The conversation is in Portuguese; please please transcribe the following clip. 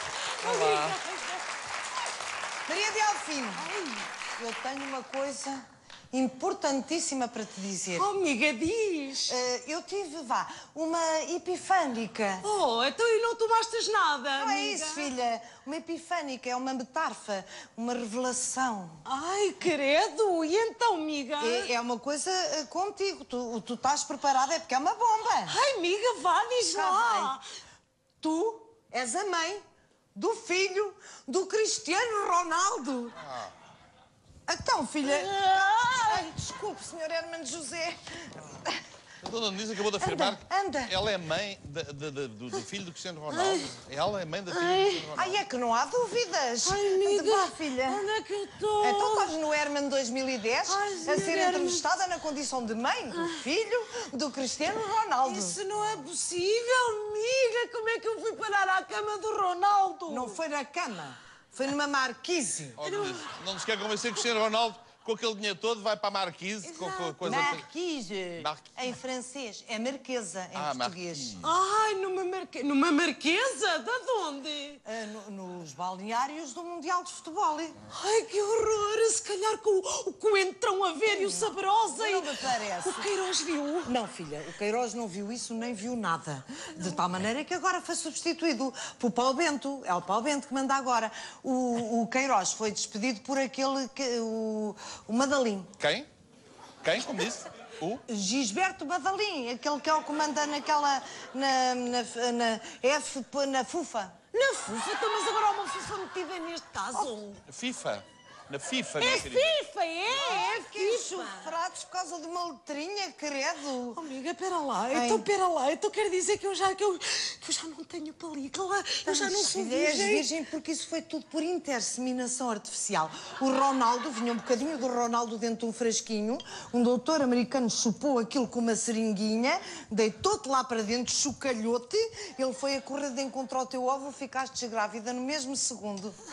olá. Maria Delfino, eu tenho uma coisa importantíssima para te dizer. Oh, amiga, diz. Eh, eu tive, vá, uma epifânica. Oh, então e não tomastes nada, Não amiga? é isso, filha. Uma epifânica é uma metarfa, uma revelação. Ai, credo. E então, amiga? É, é uma coisa eh, contigo. Tu, tu estás preparada, é porque é uma bomba. Ai, amiga, vá, diz Cá lá. Tu és a mãe do filho do Cristiano Ronaldo. Então, filha. Ai, desculpe, senhor Hermano José. A dona Denise acabou de afirmar Anda, anda. que ela é mãe de- de- de- do, do filho do Cristiano Ronaldo. Ela é mãe da filha do Cristiano Ronaldo. Ai, é que não há dúvidas. Ai, amiga. Vá, filha. Onde é que eu estou? Então estás no Herman 2010 Ai, a ser Herman. entrevistada na condição de mãe do filho do Cristiano Ronaldo. Isso não é possível, amiga. À cama do Ronaldo? Não foi na cama, foi numa marquise. Oh, não nos quer convencer que o Cristiano Ronaldo, com aquele dinheiro todo, vai para a Marquise, com, com a coisa... Marquise. Marquise. Em francês. É marquesa em Ah, português. Marquise. Ai, numa, marque... numa marquesa? De onde? Ah, no- nos balneários do Mundial de Futebol. Ai, que horror! Se calhar com o, coentrão a ver e o saborosa e... Não me parece. O Queiroz viu. Não, filha, o Queiroz não viu isso nem viu nada. De tal maneira que agora foi substituído por Paulo Bento. É o Paulo Bento que manda agora. O, o Queiroz foi despedido por aquele, que, o, o Madalim. Quem? Quem? Como disse? O? Gisberto Madalim, aquele que é o manda naquela. na. na, na F, na FUFA. Na fufa, então, mas agora há uma fufa metida neste caso. FIFA. Na FIFA, é minha querida. FIFA, é, é Que FIFA. chufrados por causa de uma letrinha, credo. Oh, amiga, pera lá, Ai. então pera lá, então quer dizer que eu já, que eu, que eu já não película, eu já não sou és virgem. virgem porque isso foi tudo por interseminação artificial. O Ronaldo, vinha um bocadinho do Ronaldo dentro de um frasquinho, um doutor americano chupou aquilo com uma seringuinha, deitou-te lá para dentro, chocalhou-te, ele foi a correr de encontro ao teu óvulo, ficaste grávida no mesmo segundo.